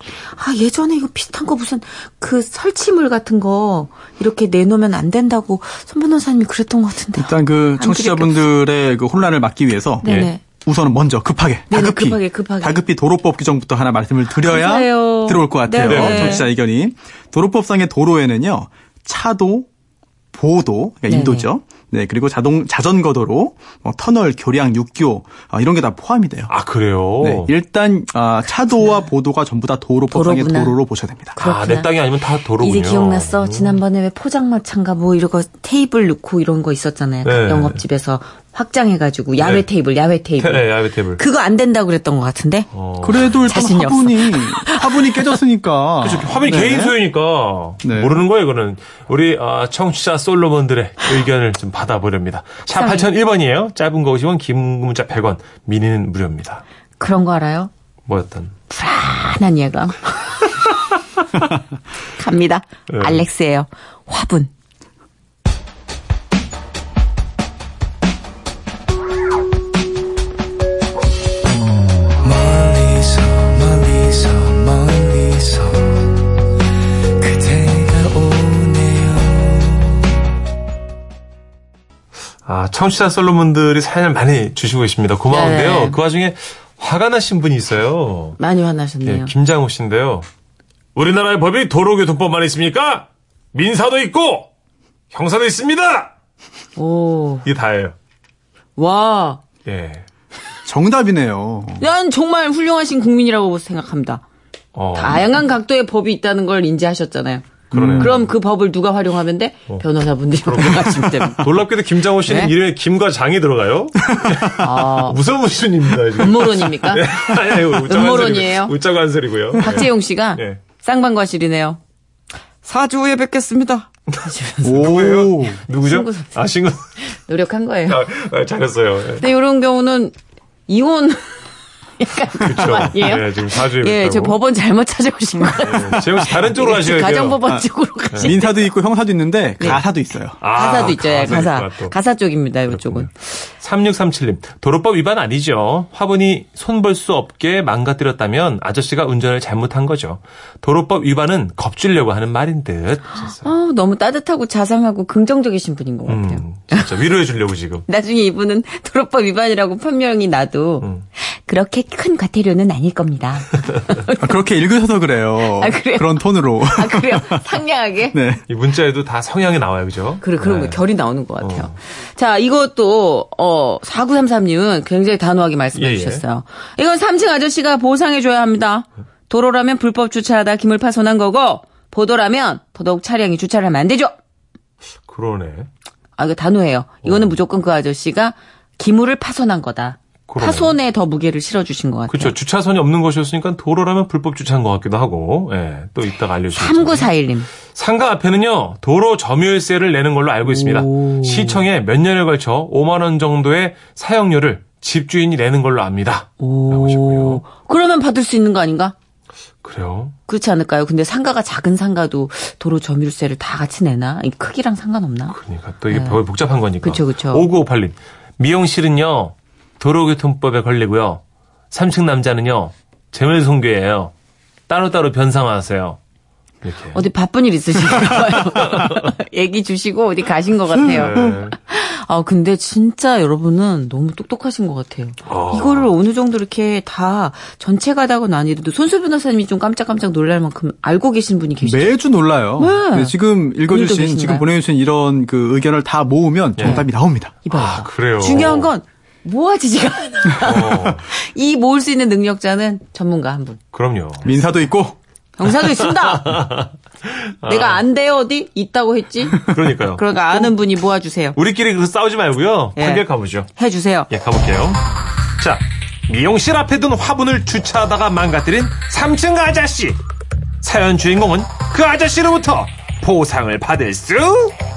예전에 이거 비슷한 거 무슨 그 설치물 같은 거 이렇게 내놓으면 안 된다고 손 변호사님이 그랬던 것 같은데. 일단 그 안 청취자분들의 그 혼란을 막기 위해서 네네. 예. 우선은 먼저 급하게 네네, 다급히 급하게, 급하게. 다급히 도로법 규정부터 하나 말씀을 드려야 감사해요. 들어올 것 같아요. 네네. 청취자 의견이 도로법상의 도로에는요 차도 보도 그러니까 네네. 인도죠. 네 그리고 자동 자전거 도로, 뭐 터널, 교량, 육교 아, 이런 게 다 포함이 돼요. 아 그래요. 네, 일단 아, 차도와 보도가 전부 다 도로법상의 도로구나. 도로로 보셔야 됩니다. 아, 그렇구나. 내 땅이 아니면 다 도로군요. 음. 이제 기억났어. 지난번에 왜 포장마차인가 뭐 이런 거 테이블 놓고 이런 거 있었잖아요. 각 네. 영업집에서 확장해가지고 야외 네. 테이블, 야외 테이블. 네, 야외 테이블. 그거 안 된다고 그랬던 것 같은데. 어. 그래도 일단 자신이 없어. 화분이 화분이 깨졌으니까 아. 화면이 네. 개인 소유니까 네. 모르는 거예요, 이거는. 우리 아, 청취자 솔로몬들의 의견을 좀 받아보렵니다. 샵 8001번이에요. 짧은 거 50원, 긴 문자 100원, 미니는 무료입니다. 그런 거 알아요? 뭐였던? 하난 예감. 갑니다. 네. 알렉스예요. 화분. 멀리서 멀리서 멀리서 그대가 오네요 아, 청취자 솔로몬들이 사연을 많이 주시고 계십니다. 고마운데요. 네. 그 와중에 화가 나신 분이 있어요. 많이 예, 화나셨네요. 김장호 씨인데요. 우리나라의 법이 도로교통법만 있습니까? 민사도 있고 형사도 있습니다. 오, 이게 다예요. 와. 예. 정답이네요. 난 정말 훌륭하신 국민이라고 생각합니다. 어, 다양한 각도의 법이 있다는 걸 인지하셨잖아요. 그러네요. 어. 그럼 그 법을 누가 활용하면 돼? 변호사분들이 활용하시면 됩니다. 놀랍게도 김장호 씨는 네? 이름에 김과 장이 들어가요. 아, 무서운 수준입니다. 지금. 음모론입니까? 아니, 아니, 웃자고 한 음모론이에요? 소리고요. 웃자고 한 소리고요. 박재용 씨가 네. 쌍방과실이네요. 4주 후에 뵙겠습니다. 오. 누구죠? 신구 아, 신구. 노력한 거예요. 아, 아, 잘했어요. 예. 근데 이런 경우는 이혼 약간 그런 거 그렇죠. 아니에요? 예, 지금 4주에 예, 저 법원 잘못 찾아오신 거예요. 네, 재용 씨 네, 다른 쪽으로 하셔야 돼요. 네. 가정법원 쪽으로 가시. 민사도 있고 형사도 있는데 네. 가사도 있어요. 아, 가사도 있죠, 예, 가사. 있구나, 또. 가사 쪽입니다, 이쪽은. 3637님, 도로법 위반 아니죠. 화분이 손볼 수 없게 망가뜨렸다면 아저씨가 운전을 잘못한 거죠. 도로법 위반은 겁주려고 하는 말인 듯. 진짜. 아, 너무 따뜻하고 자상하고 긍정적이신 분인 것 같아요. 음, 진짜 위로해 주려고 지금. 나중에 이분은 도로법 위반이라고 판명이 나도 음. 그렇게 큰 과태료는 아닐 겁니다. 아, 그렇게 읽으셔서 그래요. 아, 그래요? 런 톤으로. 아 그래요? 상냥하게? 네. 이 문자에도 다 성향이 나와요, 그죠? 그래, 그런 네. 거 결이 나오는 것 같아요. 자, 이것도, 어, 4933님은 굉장히 단호하게 말씀해 예, 예. 주셨어요. 이건 3층 아저씨가 보상해줘야 합니다. 도로라면 불법 주차하다 기물 파손한 거고, 보도라면 더더욱 차량이 주차를 하면 안 되죠! 그러네. 아, 이거 단호해요. 어. 이거는 무조건 그 아저씨가 기물을 파손한 거다. 그러네요. 파손에 더 무게를 실어주신 것 같아요. 그렇죠. 주차선이 없는 것이었으니까 도로라면 불법 주차한 것 같기도 하고, 예, 또 이따가 알려주시죠. 3941님. 상가 앞에는요 도로 점유율세를 내는 걸로 알고 있습니다. 시청에 몇 년에 걸쳐 5만 원 정도의 사용료를 집주인이 내는 걸로 압니다. 라고 하셨고요. 그러면 받을 수 있는 거 아닌가? 그래요. 그렇지 않을까요? 근데 상가가 작은 상가도 도로 점유세를 다 같이 내나? 이 크기랑 상관없나? 그러니까 또 이게 더 복잡한 거니까. 네. 그쵸, 그쵸. 5958님. 미용실은요 도로교통법에 걸리고요. 3층 남자는요 재물손괴예요. 따로따로 변상하세요. 이렇게. 어디 바쁜 일 있으신가요? 얘기 주시고 어디 가신 것 같아요. 네. 아, 근데 진짜 여러분은 너무 똑똑하신 것 같아요. 어. 이거를 어느 정도 이렇게 다 전체 가닥은 아니라도 손수 변호사님이 좀 깜짝깜짝 놀랄 만큼 알고 계신 분이 계시죠. 매주 놀라요. 네. 근데 지금 오늘도 읽어주신, 계신가요? 지금 보내주신 이런 그 의견을 다 모으면 정답이 나옵니다. 이봐요. 아, 그래요. 중요한 건뭐 모아지지가 않아. 이 모을 수 있는 능력자는 전문가 한 분. 그럼요. 민사도 있고, 경사도 있습니다. 내가 안 돼요 어디 있다고 했지. 그러니까요. 그러니까 아는 분이 모아주세요. 우리끼리 그 싸우지 말고요. 예. 판결 가보죠. 해주세요. 예, 가볼게요. 자, 미용실 앞에 둔 화분을 주차하다가 망가뜨린 3층 아저씨. 사연 주인공은 그 아저씨로부터 보상을 받을 수